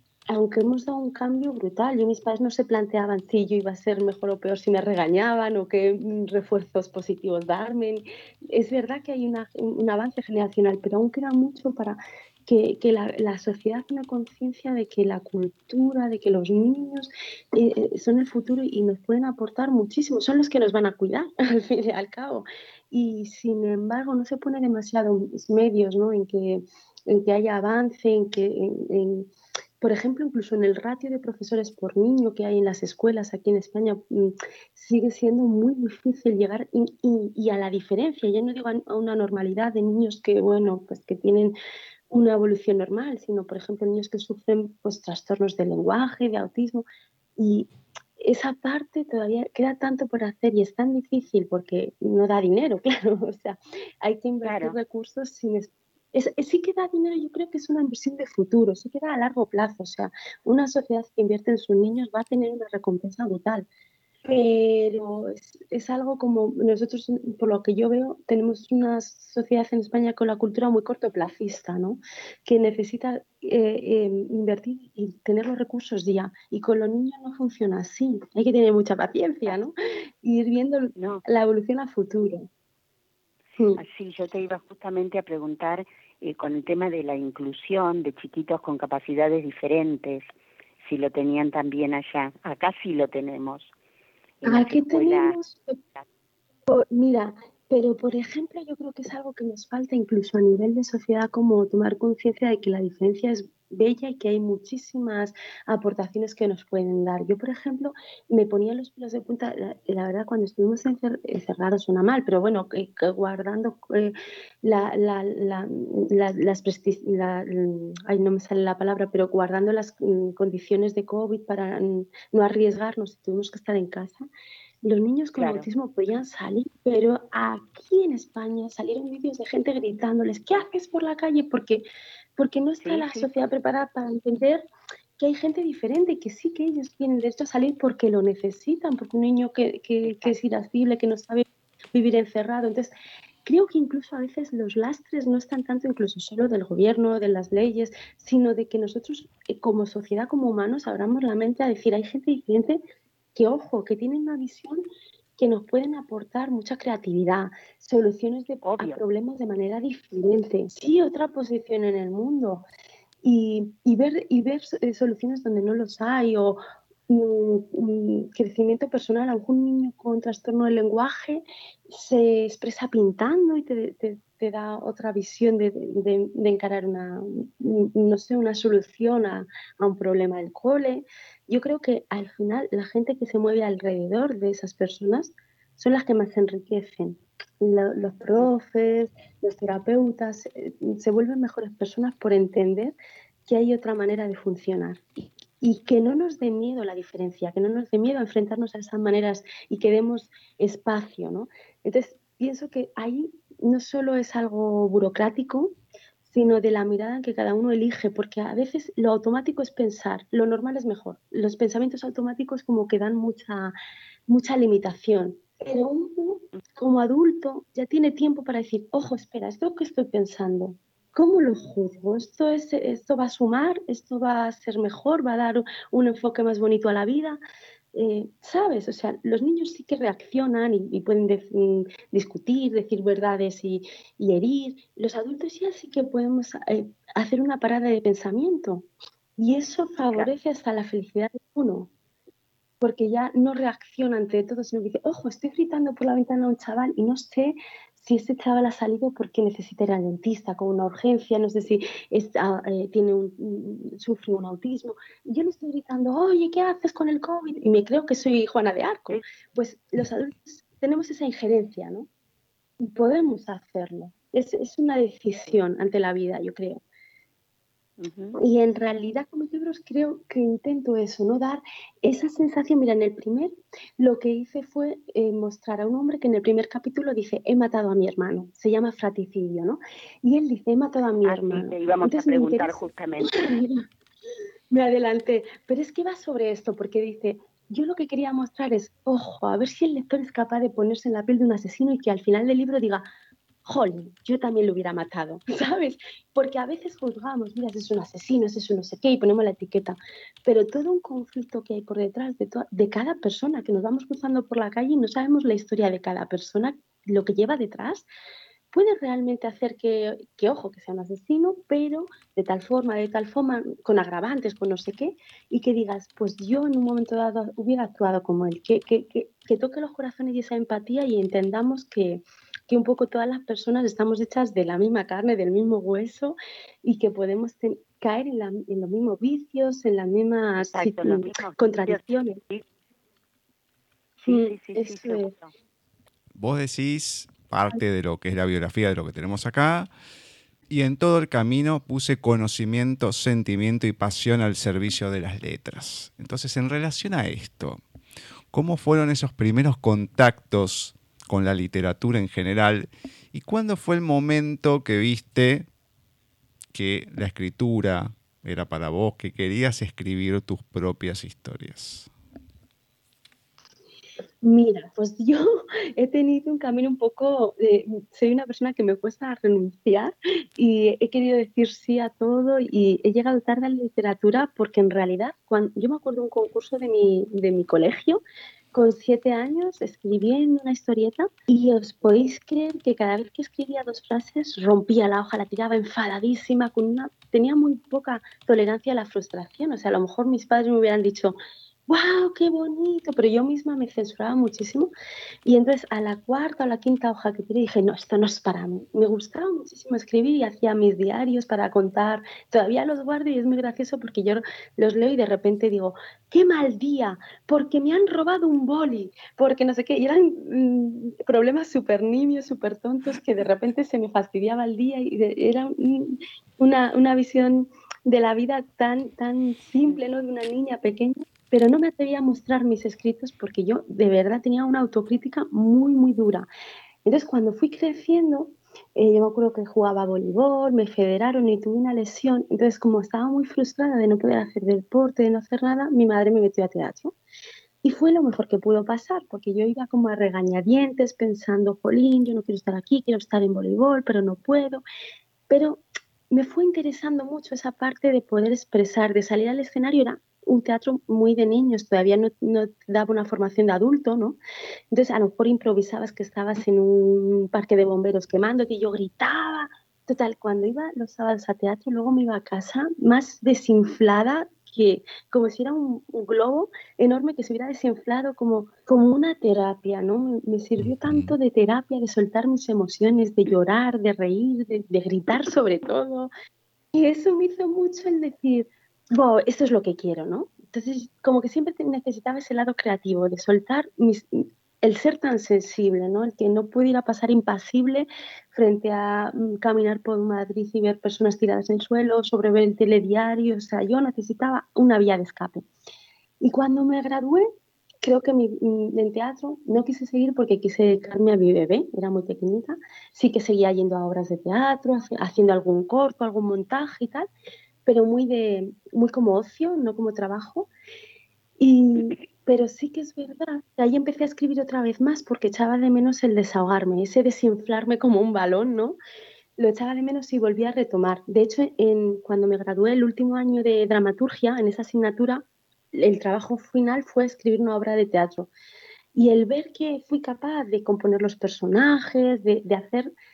aunque hemos dado un cambio brutal, yo mis padres no se planteaban si yo iba a ser mejor o peor, si me regañaban o qué mm, refuerzos positivos darme. Es verdad que hay un avance generacional, pero aún queda mucho para que, la, sociedad tenga conciencia de que la cultura, de que los niños eh, eh, son el futuro y nos pueden aportar muchísimo, son los que nos van a cuidar al fin y al cabo. Y sin embargo no se pone demasiados medios ¿no? en que en que haya avance, en que, por ejemplo, incluso en el ratio de profesores por niño que hay en las escuelas aquí en España, mm, sigue siendo muy difícil llegar y, a la diferencia, ya no digo a una normalidad de niños que, bueno, pues que tienen una evolución normal, sino, por ejemplo, niños que sufren pues, trastornos de lenguaje, de autismo, y esa parte todavía queda tanto por hacer y es tan difícil porque no da dinero, claro, o sea, hay que invertir recursos sin sí que da dinero, yo creo que es una inversión de futuro, sí que da a largo plazo. O sea, una sociedad que invierte en sus niños va a tener una recompensa brutal pero es, algo como nosotros, por lo que yo veo, tenemos una sociedad en España con la cultura muy cortoplacista, ¿no? que necesita eh, em, invertir y tener los recursos ya. Y con los niños no funciona así. Hay que tener mucha paciencia, ¿no? Y ir viendo la evolución a futuro. Sí, yo te iba justamente a preguntar eh, con el tema de la inclusión de chiquitos con capacidades diferentes, si lo tenían también allá. Acá sí lo tenemos. Aquí tenemos, mira, pero por ejemplo yo creo que es algo que nos falta incluso a nivel de sociedad como tomar conciencia de que la diferencia es bella y que hay muchísimas aportaciones que nos pueden dar. Yo, por ejemplo, me ponía los pelos de punta, la, verdad, cuando estuvimos encerrados suena mal, pero bueno, guardando eh, la, las guardando las mm, condiciones de COVID para no arriesgarnos, tuvimos que estar en casa. Los niños con autismo podían salir, pero aquí en España salieron vídeos de gente gritándoles, ¿qué haces por la calle? Porque porque no está la sociedad preparada para entender que hay gente diferente, que sí que ellos tienen derecho a salir porque lo necesitan, porque un niño que, que, es irascible, que no sabe vivir encerrado. Entonces, creo que incluso a veces los lastres no están tanto incluso solo del gobierno, de las leyes, sino de que nosotros eh, como sociedad, como humanos, abramos la mente a decir, hay gente diferente que, ojo, que tiene una visión que nos pueden aportar mucha creatividad, soluciones de, problemas de manera diferente, sí, otra posición en el mundo. Y, ver, y ver eh, soluciones donde no los hay o, crecimiento personal. Algún niño con trastorno del lenguaje se expresa pintando y te, da otra visión de, encarar una, no sé, una solución a, a, un problema del cole yo creo que al final la gente que se mueve alrededor de esas personas son las que más se enriquecen. los profes, los terapeutas eh, se vuelven mejores personas por entender que hay otra manera de funcionar y, que no nos dé miedo la diferencia, que no nos dé miedo enfrentarnos a esas maneras y que demos espacio. ¿no? Entonces, pienso que ahí no solo es algo burocrático, sino de la mirada que cada uno elige, porque a veces lo automático es pensar, lo normal es mejor. Los pensamientos automáticos como que dan mucha, mucha limitación. Pero uno, como adulto, ya tiene tiempo para decir, ojo, espera, ¿esto que estoy pensando? ¿Cómo lo juzgo? ¿Esto, es, ¿Esto va a sumar? ¿Esto va a ser mejor? ¿Va a dar un enfoque más bonito a la vida? Eh, ¿sabes? O sea, los niños sí que reaccionan y, pueden mm, discutir, decir verdades y, herir. Los adultos ya sí que podemos eh, hacer una parada de pensamiento y eso favorece hasta la felicidad de uno, porque ya no reacciona ante todo, sino que dice, ojo, estoy gritando por la ventana a un chaval y no sé si ese chaval ha salido porque necesita ir al dentista con una urgencia, no sé si está, eh, tiene un, sufre un autismo. Yo le estoy gritando, oye, ¿qué haces con el COVID? Y me creo que soy Juana de Arco. Pues los adultos tenemos esa injerencia, ¿no? Y podemos hacerlo. Es, es una decisión ante la vida, yo creo. Y en realidad con mis libros creo que intento eso, ¿no? Dar esa sensación. Mira, en el primer lo que hice fue eh, mostrar a un hombre que en el primer capítulo dice, he matado a mi hermano. Se llama fraticidio, ¿no? Y él dice, he matado a mi ah, hermano. Íbamos a preguntar justamente. me adelanté. Pero es que va sobre esto, porque dice, yo lo que quería mostrar es, ojo, a ver si el lector es capaz de ponerse en la piel de un asesino y que al final del libro diga, jolín, yo también lo hubiera matado, ¿sabes? Porque a veces juzgamos, mira, es un asesino, es un no sé qué, y ponemos la etiqueta, pero todo un conflicto que hay por detrás de, de cada persona, que nos vamos cruzando por la calle y no sabemos la historia de cada persona, lo que lleva detrás, puede realmente hacer que, que, ojo, que sea un asesino, pero de tal forma, de tal forma, con agravantes, con no sé qué, y que digas, pues yo en un momento dado hubiera actuado como él, que, que toque los corazones y esa empatía y entendamos que, que un poco todas las personas estamos hechas de la misma carne, del mismo hueso y que podemos caer en, los mismos vicios, en las mismas contradicciones. Sí, sí, sí, Vos decís parte de lo que es la biografía de lo que tenemos acá. Y en todo el camino puse conocimiento, sentimiento y pasión al servicio de las letras. Entonces, en relación a esto, ¿cómo fueron esos primeros contactos con la literatura en general. ¿Y cuándo fue el momento que viste que la escritura era para vos, que querías escribir tus propias historias? Mira, pues yo he tenido un camino un poco, soy una persona que me cuesta renunciar y he querido decir sí a todo y he llegado tarde a la literatura porque en realidad, cuando, yo me acuerdo de un concurso de mi, de mi colegio, con siete años escribí en una historieta y os podéis creer que cada vez que escribía dos frases rompía la hoja, la tiraba enfadadísima, con una, tenía muy poca tolerancia a la frustración. O sea, a lo mejor mis padres me hubieran dicho, ¡Wow! ¡Qué bonito! Pero yo misma me censuraba muchísimo. Y entonces a la cuarta o la quinta hoja que tiré dije, no, esto no es para mí. Me gustaba muchísimo escribir y hacía mis diarios para contar. Todavía los guardo y es muy gracioso porque yo los leo y de repente digo, ¡qué mal día! Porque me han robado un boli, porque no sé qué. Y eran mm, problemas súper nimios, súper tontos que de repente se me fastidiaba el día y era una, una visión de la vida tan, tan simple, ¿no? De una niña pequeña pero no me atrevía a mostrar mis escritos porque yo de verdad tenía una autocrítica muy, muy dura. Entonces, cuando fui creciendo, eh, yo me acuerdo que jugaba voleibol, me federaron y tuve una lesión. Entonces, como estaba muy frustrada de no poder hacer deporte, de no hacer nada, mi madre me metió a teatro. Y fue lo mejor que pudo pasar, porque yo iba como a regañadientes pensando, jolín, yo no quiero estar aquí, quiero estar en voleibol, pero no puedo. Pero me fue interesando mucho esa parte de poder expresar, de salir al escenario, era un teatro muy de niños, todavía no, no, daba una formación de adulto, ¿no? Entonces a lo mejor improvisabas que estabas en un parque de bomberos quemándote y yo gritaba. Total, cuando iba los sábados a teatro, luego me iba a casa más desinflada que como si era un, globo enorme que se hubiera desinflado como, como una terapia, ¿no? Me, me, sirvió tanto de terapia, de soltar mis emociones, de llorar, de reír, de, de gritar sobre todo. Y eso me hizo mucho el decir, wow, esto es lo que quiero, ¿no? Entonces, como que siempre necesitaba ese lado creativo, de soltar el ser tan sensible, ¿no? El que no pudiera pasar impasible frente a mm, caminar por Madrid y ver personas tiradas en el suelo, sobre ver el telediario, o sea, yo necesitaba una vía de escape. Y cuando me gradué, creo que mi, en teatro no quise seguir porque quise dedicarme a mi bebé, era muy pequeñita, sí que seguía yendo a obras de teatro, haciendo algún corto, algún montaje y tal, pero muy, de, muy como ocio, no como trabajo. Y, pero sí que es verdad que ahí empecé a escribir otra vez más porque echaba de menos el desahogarme, ese desinflarme como un balón, ¿no? Lo echaba de menos y volví a retomar. De hecho, en, cuando me gradué el último año de dramaturgia, en esa asignatura, el trabajo final fue escribir una obra de teatro. Y el ver que fui capaz de componer los personajes, de, de hacer